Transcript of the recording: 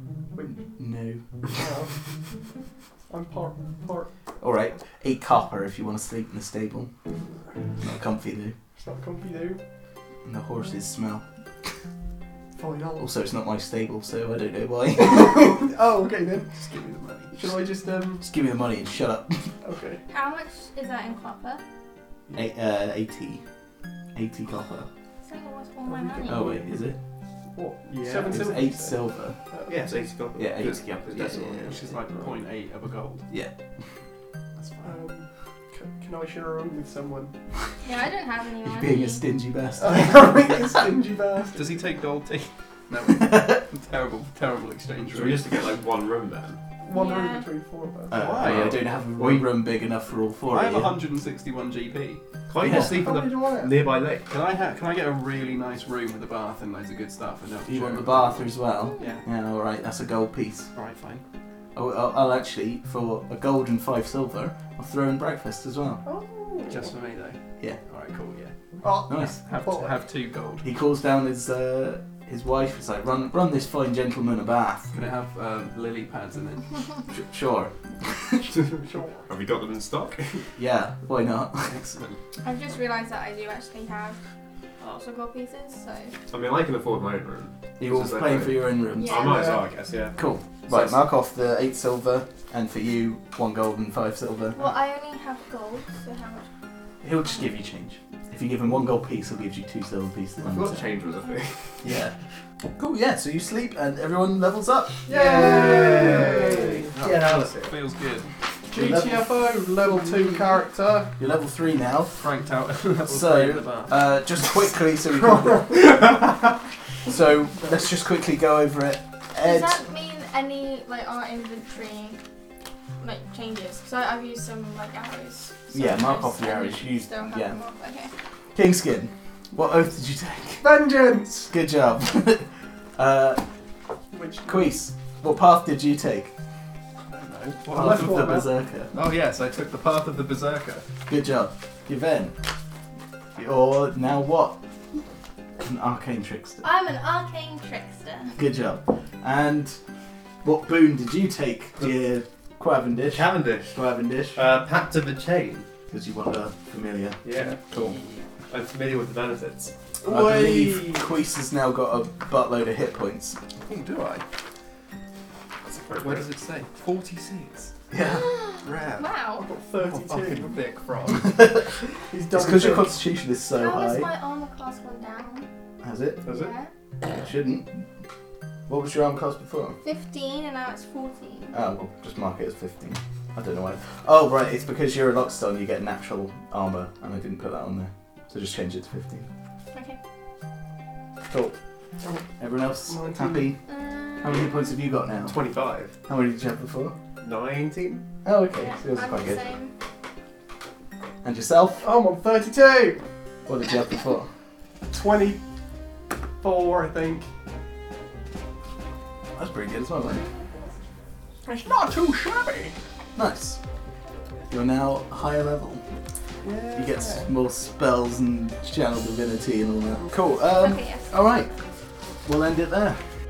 No. No. I'm part. part. All right, eight copper if you want to sleep in the stable. Not comfy though, It's not comfy though. and the horses smell. Fine, I'll. Also, it's not my stable, so I don't know why. oh, okay then. Just give me the money. Should I just um? Just give me the money and shut up. Okay. How much is that in copper? Eight, uh, 80. 80 copper. It's like almost all my money. Oh, wait, is it? What? Yeah. Seven It's silver. you 8 said? silver. Uh, yeah, it's 80 gold. Yeah, 80 Yeah, copper. it's Yeah, decimal, yeah, which is like 0.8 of a gold. Yeah. That's fine. Um, c- can I share a room with someone? Yeah, I don't have any You're money. being a stingy bastard. I'm a stingy bastard. Does he take gold teeth? No. terrible, terrible exchange So we rate. used to get like one room then. One Yeah. room between four of us. Uh, Why? I don't have a Why? room, room big enough for all four I of have you. 161 GP. Can't you Yeah. just sleep How in many do I the have? nearby lake? Can I ha- can I get a really nice room with a bath and loads of good stuff? And Do you want the bath as well? Yeah. Yeah, alright, that's a gold piece. All right, fine. I'll, I'll, I'll actually, for a gold and five silver, I'll throw in breakfast as well. Oh. Just for me though. Yeah. All right, cool. Yeah. Oh, Nice. Have Well- have two gold. He calls down his uh, his wife, he's like, run, run this fine gentleman a bath. Can I have um, lily pads in it? Sh- sure. sure. Have we got them in stock? Yeah, why not? Excellent. I've just realised that I do actually have lots of gold pieces, so I mean, I can afford my own room. You're all This is playing like- for your own rooms. Yeah. I might as well, I guess, yeah. Cool. So Right, it's- mark off the eight silver, and for you, one gold and five silver. well I only have gold, so how much He'll just give you change. If you give him one gold piece, he'll give you two silver pieces. I forgot change was a thing. Yeah. Cool, yeah, so you sleep and everyone levels up. Yay! Get out of Feels good. GTFO level two character. You're level three now. Franked out. level So, three in the bath. Uh, just quickly, so we can. so, let's just quickly go over it. Does Ed, that mean any like our inventory like changes? Because I've used some like arrows. so Yeah, mark I off just- I your arrows. You- still have yeah. them off, Okay. Kingskin, what oath did you take? Vengeance! Good job. uh, Which Queese, what path did you take? I don't know. What Well, other- left Path of one, the man. Berserker. Oh yes, I took the path of the berserker. Good job. Yvonne, you're now what? An arcane trickster. I'm an arcane trickster. Good job. And what boon did you take, dear Quavendish? Cavendish. Quavendish, Uh, Pact of the Chain. because you want a familiar. Yeah. Cool. I'm familiar with the benefits. I believe Queese has now got a buttload of hit points. Oh, do I? That's Where appropriate. does it say? 46. Yeah. Rare. Wow. I've got Oh, fucking 32. thick frog. He's It's double because thick. your constitution is so How is high. my armor class gone down? Has it? Does it? Yeah. It shouldn't. What was your arm class before? 15 and now it's 14. Oh, well, just mark it as 15. I don't know why. Oh, right, it's because you're a Lockstone, you get natural armour, and I didn't put that on there. So just change it to 15. Okay. Cool. Everyone else Nineteen. happy? Um, How many points have you got now? 25. How many did you have before? 19. Oh, okay. Yeah, so yours is I'm quite the good. same. And yourself? Oh, I'm on 32! What did you have before? 24, I think. That's pretty good as well, wasn't it? It's not too shabby. Nice. You're now higher level. Yeah. You get s- more spells and channel divinity and all that. Cool. Um, Okay, yes. All right. We'll end it there.